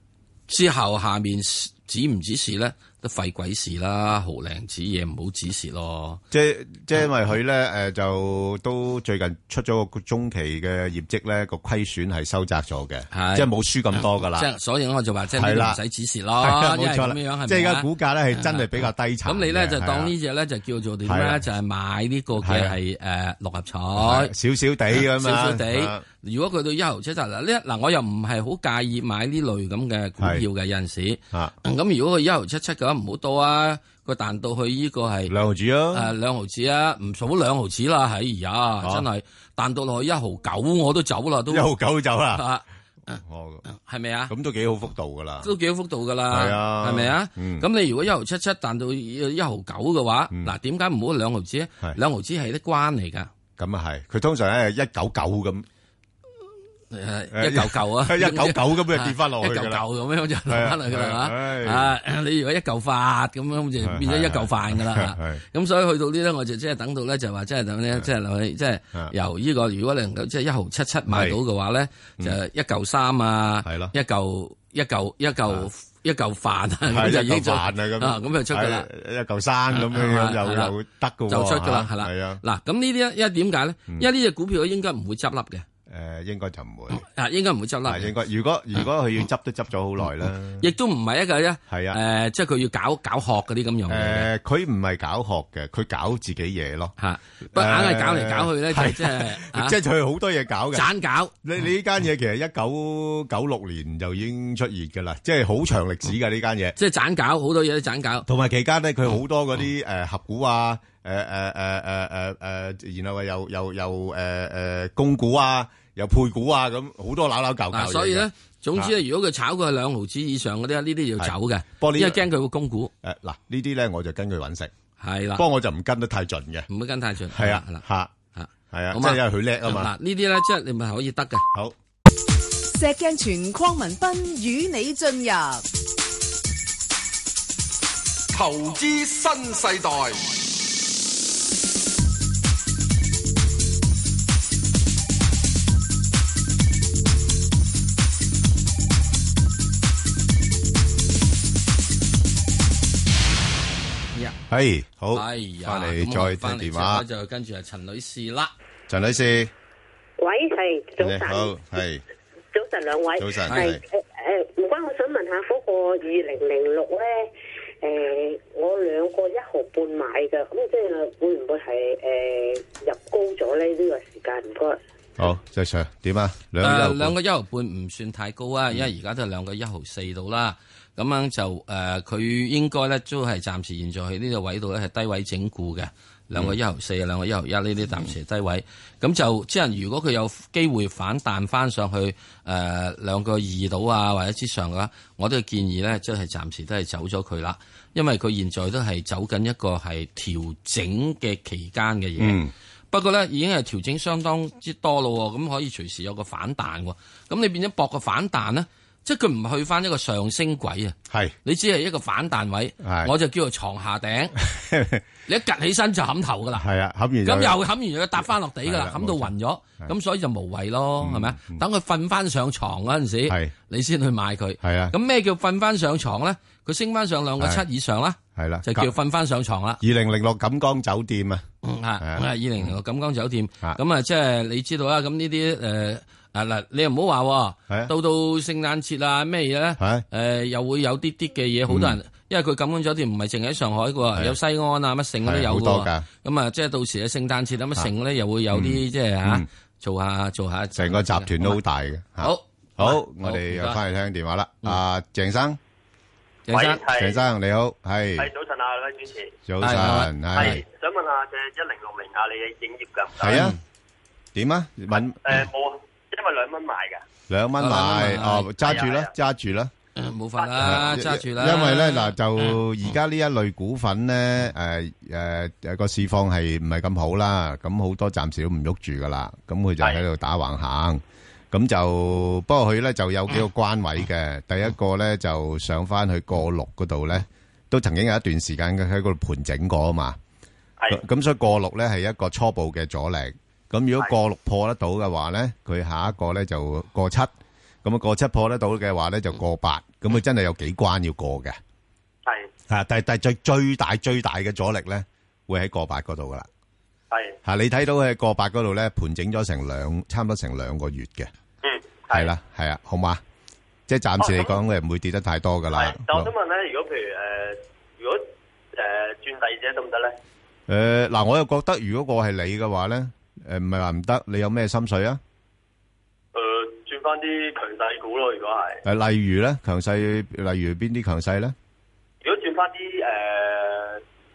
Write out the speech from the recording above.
之後下面指唔指示咧，都費鬼事啦，毫零子嘢唔好指示咯。即即嗯係因為佢咧誒就都最近出咗個中期嘅業績咧，個虧損係收窄咗嘅，係啊即係冇輸咁多噶啦即。係所以我就話即係啊係呢啦啲唔使指示 係咯啊，因冇為錯咁樣啦係咪啊即係而家股價咧係真係比較低殘嘅。咁你咧就當係呢啊只咧就叫做點係啊咧，就係買呢個係嘅啊係誒六合彩，係少 少地咁少少啊地。如果佢到一毫七就嗱呢嗱，我又唔係好介意買呢類咁嘅股票嘅有陣時。啊，咁如果佢一毫七七嘅話，唔好多啊，佢彈到去呢個係兩毫子誒啊，兩毫子啊，唔數兩毫子啦，哎呀，真係彈到落去一毫九我都走啦，都一毫九走啦。啊， 哦，係咪啊？咁都幾好幅度噶啦。都幾好幅度噶啦，係啊係咪啊？嗯咁你如果一毫七七彈到一毫九嘅話，嗯嗱點解唔好兩毫子咧係？兩毫子係啲關嚟㗎，咁啊係，佢通常咧一九九 咁，誒一嚿嚿啊， 一九九咁就跌翻落去一嚿嚿㗎啦。咁樣就落翻嚟㗎啦係嘛。啊啊，你如果一嚿發咁樣就變咗一嚿飯㗎啦。 係咁所以去到呢咧，我就即係等到咧，就話即係等咧，即係落去，即係啊由呢個，如果你能夠即係一毫七七買到嘅話咧，就一嚿三啊，係咯一嚿一嚿一嚿一嚿飯啊，咁係就一已嚿經飯就啊咁。啊，咁就出㗎啦，係一嚿山咁樣係係樣啦又又得㗎喎。就出㗎啦，嚇係啦，係啊，嗱，咁呢啲因為點解咧？因為呢只股票應該唔會執笠嘅，誒應該就唔會。啊，應該唔會執笠嗱，嘅應該如果如果佢要執都執咗好耐啦。亦都唔係一個咧，係啊誒，即係佢要搞搞學嗰啲咁樣嘅，誒，佢唔係搞學嘅，佢搞自己嘢咯。嚇，不過硬係搞嚟搞去咧，就係即 係即即係佢好多嘢搞嘅。盞搞。你你呢間嘢其實一九九六年就已經出現㗎啦，即係好長歷史㗎呢間嘢。即係斬搞，好多嘢都斬搞。同埋期間咧，佢好多嗰啲誒嗯合股啊，誒誒誒誒誒誒，然後又又又誒誒供股啊，又配股啊，咁好多扭扭搞嗱，搞嘢嘅啊啊所以咧，總之咧，如果佢炒過兩毫子以上嗰啲，呢啲要走嘅，不過呢因為驚佢會供股。誒嗱呢啲咧，我就跟佢揾食，係啦不，過我就唔跟得太盡嘅，唔好跟太盡。係啊啊係啦，嚇嚇係啊，好即嘛係因為佢叻啊嗱，嘛，呢啲咧即係你咪可以得嘅。好石鏡泉匡文斌與你進入投資新世代，係好，哎翻呀，嚟咁我再翻嚟聽之電話後，就跟住係陳女士啦。陳女士喂，係早你晨，好，係早晨兩位，早晨係誒誒，係唔該，我想問下嗰個二零零六咧，誒，我兩個一毫半買嘅，咁即係會唔會係誒入高咗咧？呢個時間唔該。好，石 Sir 點啊？兩誒個一毫半嗯兩個一毫半唔算太高啊，因為而家都係兩個一毫四到啦。咁樣就誒，呃佢、應該咧都係暫時現在喺呢個位度咧係低位整固嘅，兩個一毫嗯四啊，兩個一毫一呢啲暫時係低位。咁就即係如果佢有機會反彈翻上去誒、呃、兩個二度啊或者之上嘅話，我都建議咧即係暫時都係走咗佢啦，因為佢現在都係走緊一個係調整嘅期間嘅嘢。嗯不過咧，已經係調整相當之多咯喎，咁可以隨時有個反彈喎。咁你變咗搏個反彈咧，即係佢唔去翻一個上升軌啊。 係，你只係一個反彈位，我就叫做床下 頂。你一趌起身就冚頭噶啦。係啊冚完就咁又冚完又搭翻落地噶啦，係啦嗯冚到暈咗。冇錯咁所以就無謂咯，係咪啊？等佢瞓翻上床嗰陣時，你先去買佢。係啊咁咩叫瞓翻上床咧？佢升翻上兩個七係以上啦，係啦就叫瞓翻上床啦。 2006錦江酒店啊。啊，係啊。咁啊，二零零六錦江酒店，咁啊，即係你知道啦，咁呢啲誒啊嗱，你又唔好話係啊喎，到到聖誕節啊咩嘢咧係，誒又會有啲啲嘅嘢，好多人，因為佢錦江酒店唔係淨喺上海嘅嗯啊喎，有西安啊乜城都係有好多㗎㗎喎，咁啊，即係到時嘅聖誕節啊乜城咧又會有嗯啲即係嚇嗯做下做下，啊成個集團都好啊大嘅。嚇好好，好我哋唔又該翻嚟聽電話啦。阿鄭生，鄭生鄭生你好，係系早晨啊，兩位主持。早晨，嗯係系想問下隻一零六零啊，你嘅營業㗎唔該？係 Ừ. 啊，點啊？問誒冇，啊因為兩蚊買㗎。兩蚊兩買蚊買哦，揸住啦係啊，揸住啦。冇法啦，係啊揸住啦，因為咧嗱，就而家呢一類股份咧，誒誒誒個市況係唔係咁好啦，咁好多暫時都唔喐住噶啦，咁佢就喺度打橫行，咁就不過佢咧就有幾個關位嘅，第一個咧就上翻去過六嗰度咧，都曾經有一段時間喺嗰度盤整過啊嘛，咁咁所以過六咧係一個初步嘅阻力，咁如果過六破得到嘅話咧，佢下一個咧就過七。咁啊過七破得到嘅話咧就過八，咁佢真係有幾關要過嘅。係啊，但係但係最最大最大嘅阻力咧，會喺過八嗰度噶啦。係吓，你睇到佢喺過八嗰度咧盤整咗成兩，差唔多成兩個月嘅。嗯，係啦，係啊，好嘛？即係暫時嚟講，佢唔會跌得太多噶啦。但我想問咧，如果譬如誒，如果誒轉第二隻得唔得咧？誒，嗱，我又覺得如果我係你嘅話咧，誒，唔係話唔得，你有咩心水啊？誒，轉翻啲強勢股咯，如果係。誒，例如咧強勢，例如邊啲強勢咧？如果轉翻啲誒，